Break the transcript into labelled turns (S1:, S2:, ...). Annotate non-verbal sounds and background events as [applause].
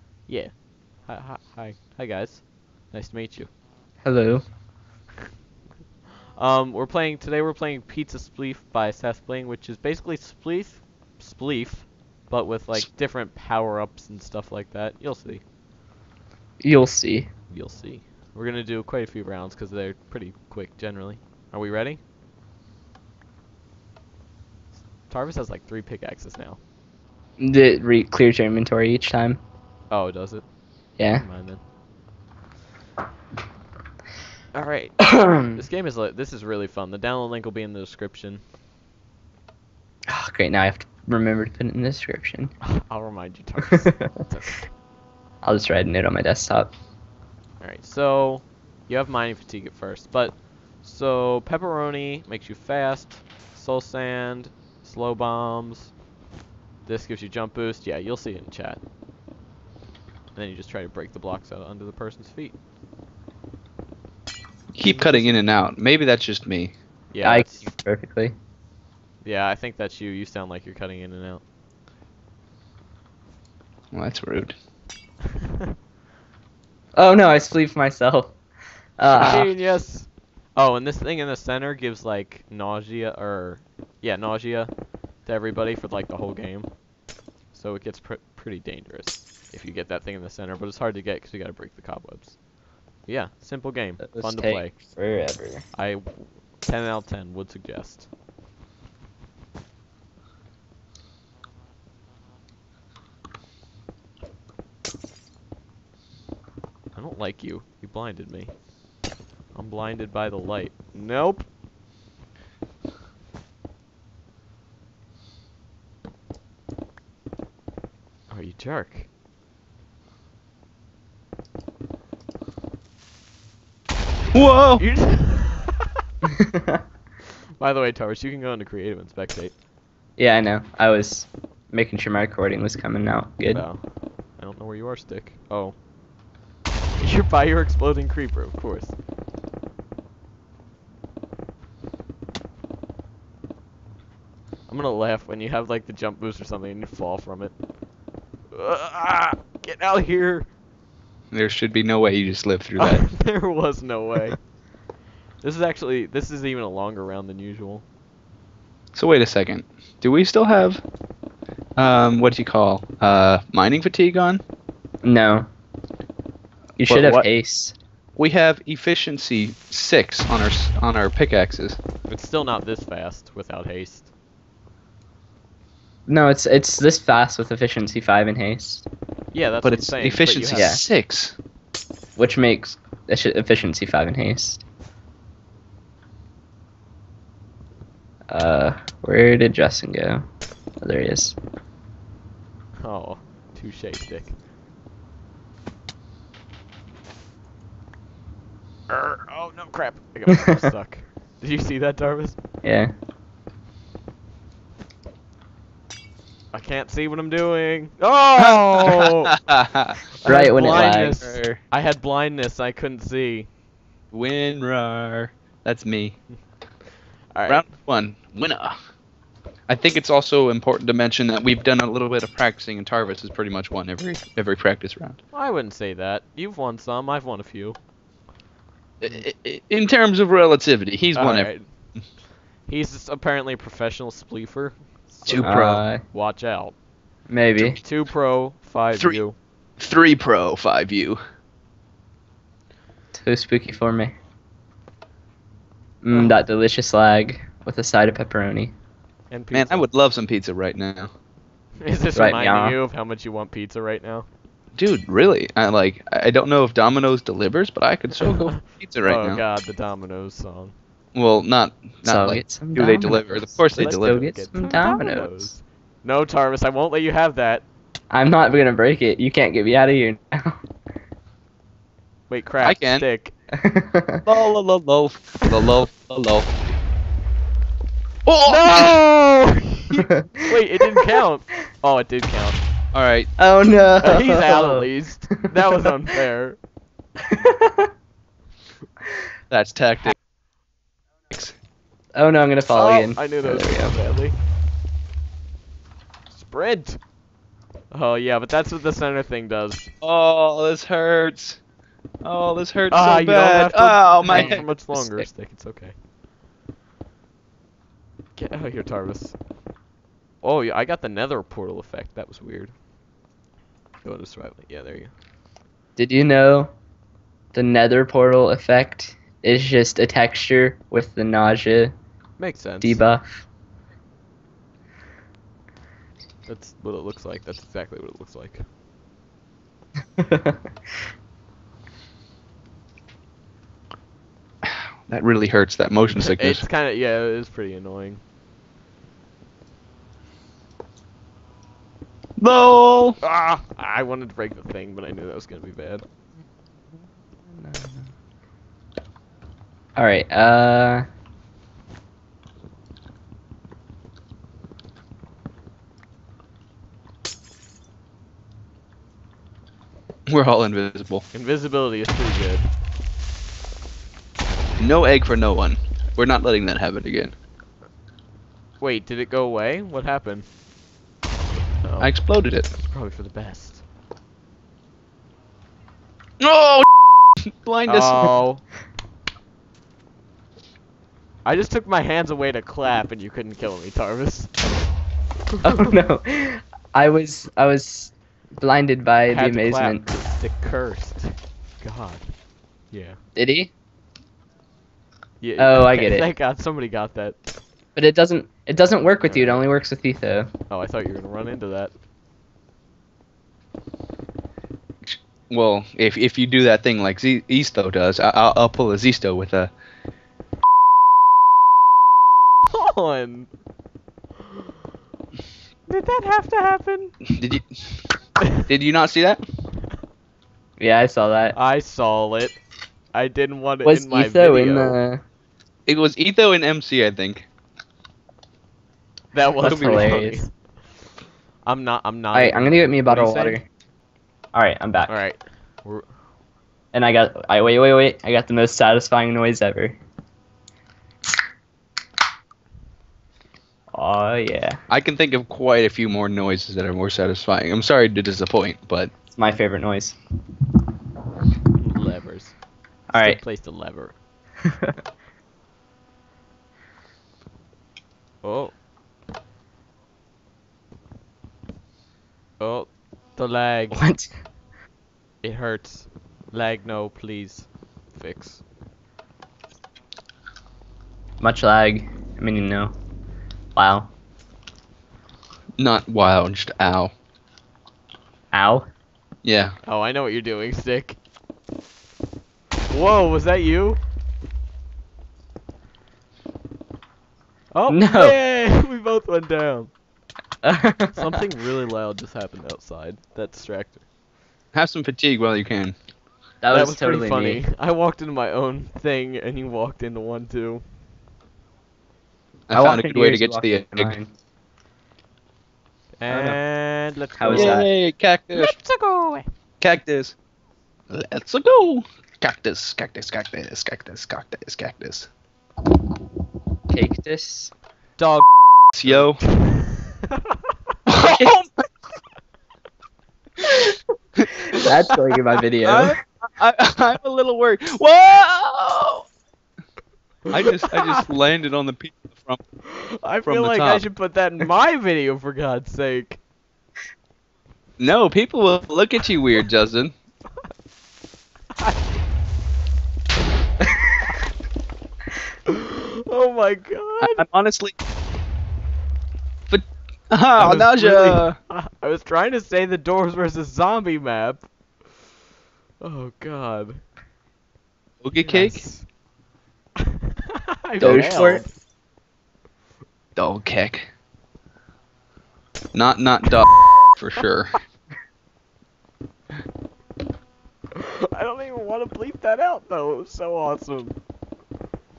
S1: Yeah. Hi, hi, hi, hi guys. Nice to meet you.
S2: Hello. [laughs]
S1: Um, we're playing today. We're playing Pizza Spleef by SethBling, which is basically Spleef, Spleef, but with like different power-ups and stuff like that. You'll see.
S2: You'll see.
S1: You'll see. We're gonna do quite a few rounds because they're pretty quick generally. Are we ready? Tarvis has like three pickaxes now.
S2: It re- clears your inventory each time.
S1: Oh, does it?
S2: Yeah.
S1: Never mind then. All right. [coughs] This game is this is really fun. The download link will be in the description.
S2: oh, great. Now I have to remember to put it in the description. [laughs]
S1: I'll remind you, Tarvis. Okay. [laughs]
S2: I'll just write it on my desktop.
S1: All right. So you have mining fatigue at first, but so pepperoni makes you fast. Soul sand, slow bombs. This gives you jump boost. Yeah, you'll see it in chat. And then you just try to break the blocks out under the person's feet.
S3: Keep cutting in and out. Maybe that's just me.
S1: Yeah,
S2: I see perfectly.
S1: yeah, I think that's you. You sound like you're cutting in and out.
S3: Well, that's rude. [laughs]
S2: Oh no, I sleep myself. Uh,
S1: Genius. Oh, and this thing in the center gives like nausea or yeah, nausea to everybody for like the whole game. So it gets pr- pretty dangerous if you get that thing in the center, but it's hard to get because you got to break the cobwebs. Yeah, simple game, fun to play.
S2: Forever.
S1: I 10 out of 10 would suggest. I don't like you. You blinded me. I'm blinded by the light. Nope. Oh, you jerk.
S3: Whoa!
S1: You [laughs] By the way, Tarvis, you can go into creative and spectate.
S2: yeah, I know. I was making sure my recording was coming out good.
S1: Wow. I don't know where you are, Stick. Oh. You're by your exploding creeper, of course. I'm gonna laugh when you have like the jump boost or something and you fall from it. Ah, get out here!
S3: There should be no way you just lived through that. [laughs]
S1: there was no way. [laughs] This is actually this is even a longer round than usual.
S3: so wait a second. Do we still have um what do you call uh mining fatigue on?
S2: No. You
S3: What-
S2: should have
S3: what?
S2: haste.
S3: We have efficiency six on our on our pickaxes.
S1: It's still not this fast without haste.
S2: No, it's it's this fast with efficiency five and haste,
S1: Yeah, that's
S3: but
S1: what
S3: it's
S1: I'm but
S3: efficiency
S1: have-
S3: six.
S2: which makes efficiency five and haste. Uh, where did Justin go? Oh, there he is.
S1: Oh, touche stick. Err, oh no, crap! I got myself [laughs] stuck. Did you see that, Tarvis?
S2: Yeah.
S1: I can't see what I'm doing. [laughs] Oh! I
S2: Right
S1: had
S2: when it
S1: blindness.
S2: lags.
S1: I had blindness. I couldn't see.
S3: Winrar. That's me.
S1: All right.
S3: Round one, winner. I think it's also important to mention that we've done a little bit of practicing, and Tarvis has pretty much won every every practice round.
S1: I wouldn't say that. You've won some. I've won a few.
S3: I- I- In terms of relativity, he's won every.
S1: He's apparently a professional spleefer.
S3: Two pro.
S2: Uh,
S1: Watch out.
S2: maybe.
S1: Two pro, five
S3: Three.
S1: U.
S3: Three pro, five U.
S2: Too spooky for me. Mmm, that delicious lag with a side of pepperoni.
S1: And pizza.
S3: Man, I would love some pizza right now. [laughs]
S1: Is this
S2: Right,
S1: reminding
S2: yeah.
S1: you of how much you want pizza right now?
S3: Dude, really? I like. I don't know if Domino's delivers, but I could still go [laughs] for pizza right
S1: oh
S3: now.
S1: Oh God, the Domino's song.
S3: Well, not not
S2: So
S3: like
S2: get some
S3: do they deliver? Of course they
S2: Let's
S3: deliver.
S2: go get some Domino's.
S1: No, Tarvis, I won't let you have that.
S2: I'm not gonna break it. You can't get me out of here now. [laughs]
S1: Wait, crap.
S3: I can.
S1: Stick.
S3: Lol, lol, lol. Oh!
S1: No! [laughs] Wait, it didn't count. [laughs] Oh, it did count.
S3: All right.
S2: Oh no.
S1: He's out at least. That was unfair.
S3: That's tactics.
S2: Oh no, I'm gonna fall
S1: oh,
S2: again.
S1: I knew
S2: Oh,
S1: that was
S2: there we go.
S1: badly. Sprint. Oh yeah, but that's what the center thing does.
S3: Oh, this hurts. Oh, this hurts
S1: Ah,
S3: so
S1: you don't
S3: bad.
S1: have to
S3: oh, my
S1: hang for
S3: head.
S1: much [laughs] longer,
S2: Stick.
S1: Stick. It's okay. Get out of here, Tarvis. Oh, yeah, I got the Nether portal effect. That was weird. Go to survival. Yeah, there you go.
S2: Did you know the nether portal effect is just a texture with the nausea
S1: Makes sense.
S2: debuff?
S1: That's what it looks like. That's exactly what it looks like. [laughs]
S3: That really hurts. That motion sickness.
S1: It's kind of yeah, it is pretty annoying.
S3: LOL.
S1: Ah! I wanted to break the thing, but I knew that was gonna be bad.
S2: Alright, uh. [laughs]
S3: We're all invisible.
S1: Invisibility is pretty good.
S3: No egg for no one. We're not letting that happen again.
S1: Wait, did it go away? What happened? Oh,
S3: I exploded it.
S1: It's probably for the best. [laughs]
S3: Oh, blind us. [laughs]
S1: Oh. I just took my hands away to clap, and you couldn't kill me, Tarvis.
S2: Oh no. I was I was blinded by the
S1: Had to clap
S2: amazement.
S1: 'cause Stick cursed. God. Yeah.
S2: Did he?
S1: Yeah.
S2: Oh, I get it.
S1: Thank God somebody got that.
S2: But it doesn't it doesn't work with you, it only works with Etho.
S1: Oh, I thought you were gonna run into that.
S3: Well, if if you do that thing like Z- Easto does, I- I'll, I'll pull a Zisto with a.
S1: on. Did that have to happen?
S3: Did you did you not see that?
S2: Yeah, I saw that.
S1: I saw it. I didn't want it
S2: Was
S1: in my
S2: Etho
S1: video.
S2: in the
S3: It was Etho and MC, I think.
S1: That was
S2: That's hilarious.
S1: funny. I'm not. I'm not.
S2: Alright, I'm gonna get me a bottle
S1: you
S2: of
S1: say?
S2: water. Alright, I'm back.
S1: All right. We're,
S2: And I got I wait wait wait, I got the most satisfying noise ever. Oh yeah.
S3: I can think of quite a few more noises that are more satisfying. I'm sorry to disappoint, but
S2: It's my favorite noise.
S1: levers.
S2: Alright.
S1: Place a lever. [laughs] Oh. Oh, the lag.
S2: what?
S1: It hurts. Lag, no, please. Fix.
S2: Much lag. I mean you know. Wow.
S3: not wow, just ow.
S2: Ow.
S3: Yeah.
S1: Oh, I know what you're doing, Stick. Whoa, was that you? Oh,
S2: No.
S1: yay! [laughs] We both went down. [laughs] Something really loud just happened outside. That distracted.
S3: Have some fatigue while you can.
S2: that,
S1: that
S2: was,
S1: was
S2: totally
S1: pretty funny.
S2: me.
S1: I walked into my own thing, and you walked into one too.
S3: I, found a good way to get to the
S2: into
S3: egg.
S2: mine. no.
S1: And let's
S2: How
S1: go.
S2: is that?
S3: Yay, cactus.
S1: Let's go.
S3: Cactus. Let's go. Cactus, cactus, cactus, cactus, cactus, cactus.
S2: Take this.
S1: Dog.
S3: Yo. [laughs] Oh.
S2: That's going in my video.
S3: I, I, I'm a little worried. Whoa! I just I just landed on the pizza from. [laughs]
S1: I
S3: From
S1: feel
S3: the
S1: like I should put that in my [laughs] video for God's sake.
S3: No, people will look at you weird, Justin. [laughs]
S1: oh my god.
S3: I, I'm honestly. But ah,
S1: was
S3: nausea.
S1: really- I was trying to say the Doors versus Zombie map. Oh god.
S3: Boogie cake.
S1: Yes. I
S2: Doge for it?
S3: Dog cake. Not not dog [laughs] for sure.
S1: I don't even want to bleep that out though. It was so awesome.